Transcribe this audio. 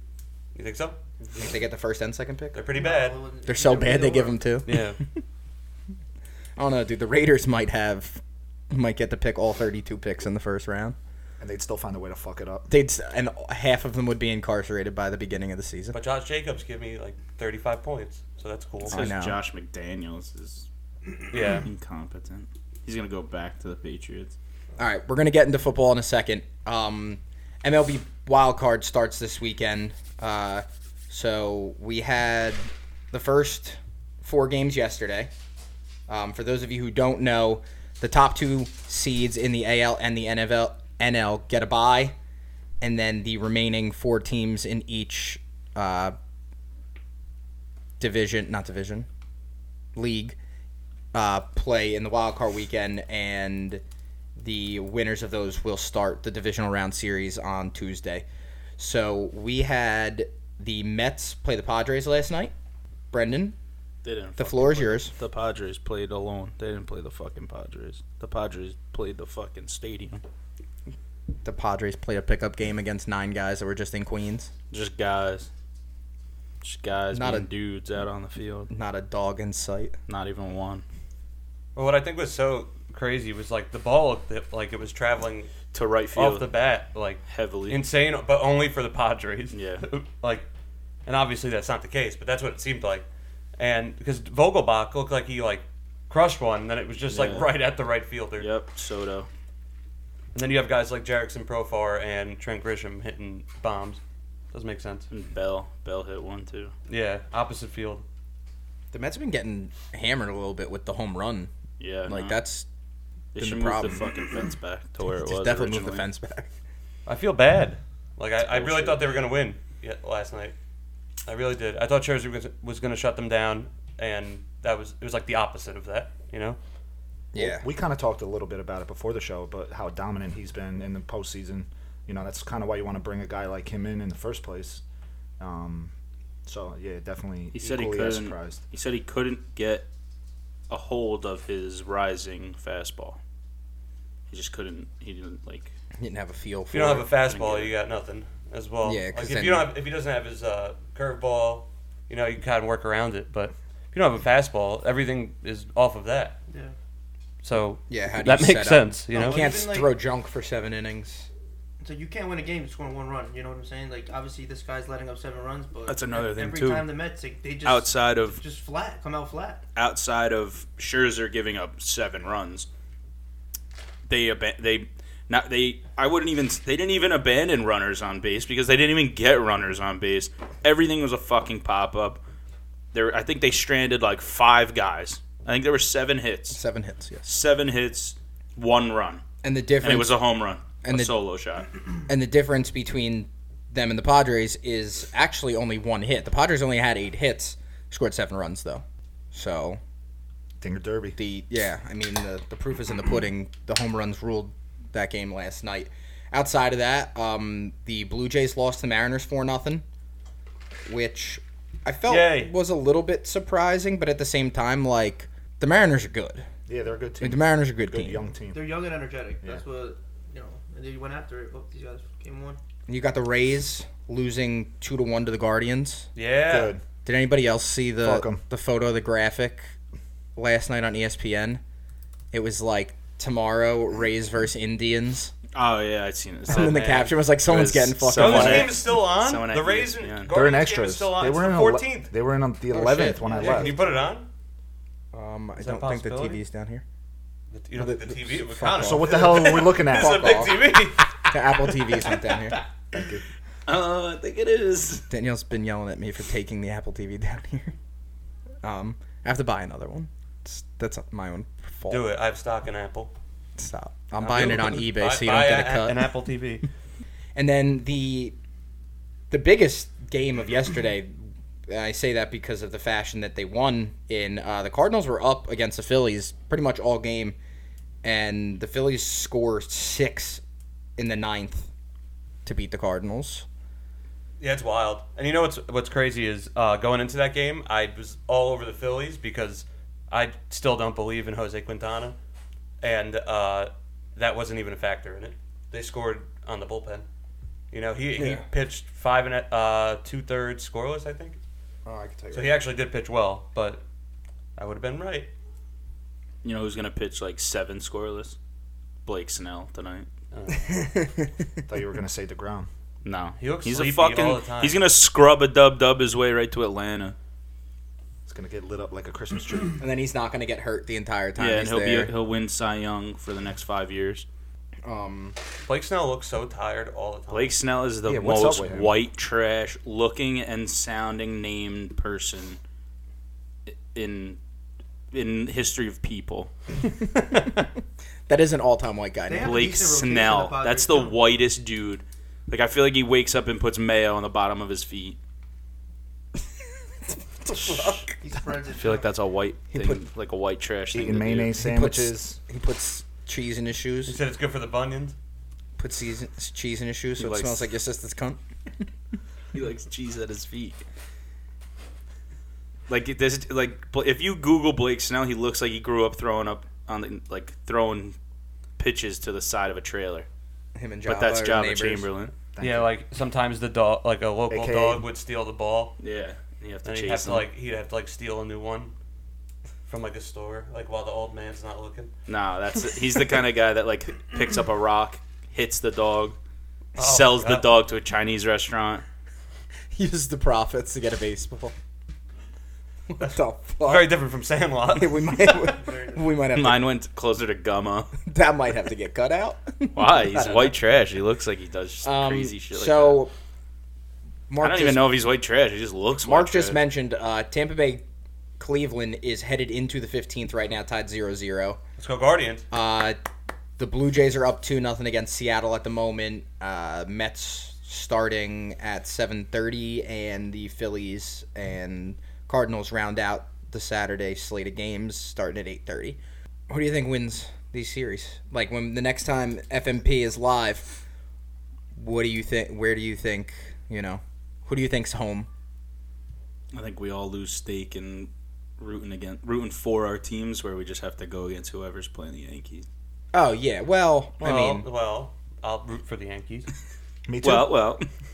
You think so? Think they get the first and second pick. They're pretty bad. Well, it- They're so it- bad it'll they give work. him two. Yeah. I don't know, dude. The Raiders might have might get to pick all 32 picks in the first round. And they'd still find a way to fuck it up. They'd s- and half of them would be incarcerated by the beginning of the season. But Josh Jacobs gave me like 35 points, so that's cool. I Says know. Josh McDaniels is Yeah. incompetent. He's gonna go back to the Patriots. All right, we're gonna get into football in a second. Um, MLB Wild Card starts this weekend, uh, so we had the first four games yesterday. Um, for those of you who don't know, the top two seeds in the AL and the NL NL get a bye, and then the remaining four teams in each uh, division, not division, league, uh, play in the wild card weekend, and the winners of those will start the divisional round series on Tuesday. So we had the Mets play the Padres last night. Brendan, They didn't. the fucking floor is play- yours. The Padres played alone. They didn't play the fucking Padres. The Padres played the fucking stadium. The Padres played a pickup game against nine guys that were just in Queens. Just guys. Just guys. Not Not a- dudes out on the field. Not a dog in sight. Not even one. Well, what I think was so crazy was like the ball, that, like it was traveling To right field. off the bat, like heavily. insane, but only for the Padres. Yeah. like, and obviously that's not the case, but that's what it seemed like. And because Vogelbach looked like he like crushed one, and then it was just Yeah. like right at the right fielder. yep. Soto. And then you have guys like Jerickson Profar and Trent Grisham hitting bombs. Doesn't make sense. And Bell. Bell hit one too. Yeah, opposite field. The Mets have been getting hammered a little bit with the home run. Yeah. Like no. that's They been should the move problem. the fucking fence back to where it Just was. definitely move the originally. fence back. I feel bad. Like I, I really bullshit. thought they were gonna win yet last night. I really did. I thought Cherry was, was gonna shut them down, and that was it was like the opposite of that. You know, Yeah. We kind of talked a little bit about it before the show, but how dominant he's been in the postseason. You know, that's kind of why you want to bring a guy like him in in the first place. Um, so Oh, yeah, definitely. He said he equally as couldn't. Surprised. He said he couldn't get a hold of his rising fastball. He just couldn't. He didn't like. He didn't have a feel for if you don't it. have a fastball, you got nothing as well. Yeah, 'cause like if then- you don't have, if he doesn't have his uh, curveball, you know, you can kind of work around it. But if you don't have a fastball, everything is off of that. Yeah. So Yeah, how do that you makes set up? sense. You know, You can't Even, like- throw junk for seven innings. So you can't win a game scoring one run. You know what I'm saying? Like obviously this guy's letting up seven runs, but That's another thing, every too. time the Mets like, they just Outside of just flat come out flat. outside of Scherzer giving up seven runs, they aban- they not they I wouldn't even they didn't even abandon runners on base because they didn't even get runners on base. Everything was a fucking pop up. There I think they stranded like five guys. I think there were seven hits, Seven hits, yes. seven hits, one run, And the and difference it was a home run, And a the- solo shot. and the difference between them and the Padres is actually only one hit. The Padres only had eight hits, scored seven runs though. So Dinger Derby. the yeah, I mean the, the proof is in the pudding. The home runs ruled that game last night. Outside of that, um, the Blue Jays lost the Mariners four nothing, which I felt Yay. was a little bit surprising, but at the same time, like the Mariners are good. Yeah, they're a good I mean, team. the Mariners are a good, good team. young team. They're young and energetic. That's what you know. And they went after it. Oh, these guys came one. You got the Rays losing two to one to the Guardians. yeah, Good. Did anybody else see Fuck the 'em. the photo, the graphic last night on E ESPN? It was like tomorrow Rays versus Indians, Oh yeah, I've seen it. and then the caption was like someone's was getting So fucking someone- this Someone money. game is still on. someone the at Rays ESPN. and They're in Guardians game is extras. still on. They were in it's the ele- 14th. They were in um, the shit. 11th when I Yeah, can you left. put it on? Um, I Is that a don't think the possibility? TV's down here. The, you know, the, the- the- TV. It was fuck kind off. So what the hell were we looking This at? is a Fuck big off. TV. The Apple TV's not down here. Oh, I think it is. Danielle's been yelling at me for taking the Apple TV down here. Um, I have to buy another one. It's, that's my own fault. Do it. I have stock in Apple. Stop. I'm buying it on eBay, Buy- so you don't buy get a a- cut. An Apple TV. And then the the biggest game of yesterday, and I say that because of the fashion that they won in. Uh, the Cardinals were up against the Phillies pretty much all game, and the Phillies score six in the ninth to beat the Cardinals. Yeah, it's wild. And you know what's what's crazy is uh, going into that game, I was all over the Phillies because I still don't believe in Jose Quintana, and uh, that wasn't even a factor in it. They scored on the bullpen. You know, he, he Yeah. pitched five and a- uh, two thirds scoreless, I think. Oh, I can tell So he actually did pitch well, but I would have been right. You know who's gonna pitch like seven scoreless? Blake Snell tonight. thought you were gonna say the ground. No, He looks he's sleepy a fucking. all the time. He's gonna scrub a dub dub his way right to Atlanta. It's gonna get lit up like a Christmas tree. And then he's not going to get hurt the entire time yeah, and he's he'll there. be he'll win Cy Young for the next five years. um, Blake Snell looks so tired all the time. Blake Snell is the Yeah, what's up most with him? white trash looking and sounding named person i- in in history of people. that is an all-time white guy. They name. have a Blake decent rotation Snell. of Padres That's the now. whitest dude. Like I feel like he wakes up and puts mayo on the bottom of his feet. He spreads it. I feel like that's a white thing, put- like a white trash thing. Eating to do. mayonnaise He puts- sandwiches. He puts cheese in his He shoes. said it's good for the bunions. Puts season, cheese in his shoes, so it likes- smells like your sister's cunt. He likes cheese at his feet. Like it- this, like Bla- if you Google Blake Snell, he looks like he grew up throwing up on the like throwing pitches to the side of a trailer. Him and Java But that's are Java neighbors. Chamberlain. Thank yeah, you. like sometimes the dog, like a local AKA dog, would steal the ball. Yeah, and you have to And he'd have chase to him. like he'd have to like steal a new one from like a store, like while the old man's not looking. nah, that's he's the kind of guy that like picks up a rock, hits the dog, Oh, sells the God. dog to a Chinese restaurant. use the profits to get a baseball. What the fuck? Very different from Sandlot. Oh. we might we, might have Mine went closer to Gummo. to, that might have to get cut out. Why? He's white trash. He looks like he does just Um, crazy shit. Like so Mark that. I don't just, even know if he's white trash. He just looks. Mark white just trash. mentioned uh, Tampa Bay Cleveland is headed into the 15th right now, tied 0 0. Let's go Guardians. Uh, the Blue Jays are up two nothing against Seattle at the moment. Uh, Mets starting at seven thirty, and the Phillies and Cardinals round out the Saturday slate of games starting at eight thirty. Who do you think wins these series? Like when the next time FMP is live, what do you think? Where do you think? You know, who do you think's home? I think we all lose stake in rooting against rooting for our teams where we just have to go against whoever's playing the Yankees. Oh yeah, well, Well, I mean, well, I'll root for the Yankees. Me too. Well, well,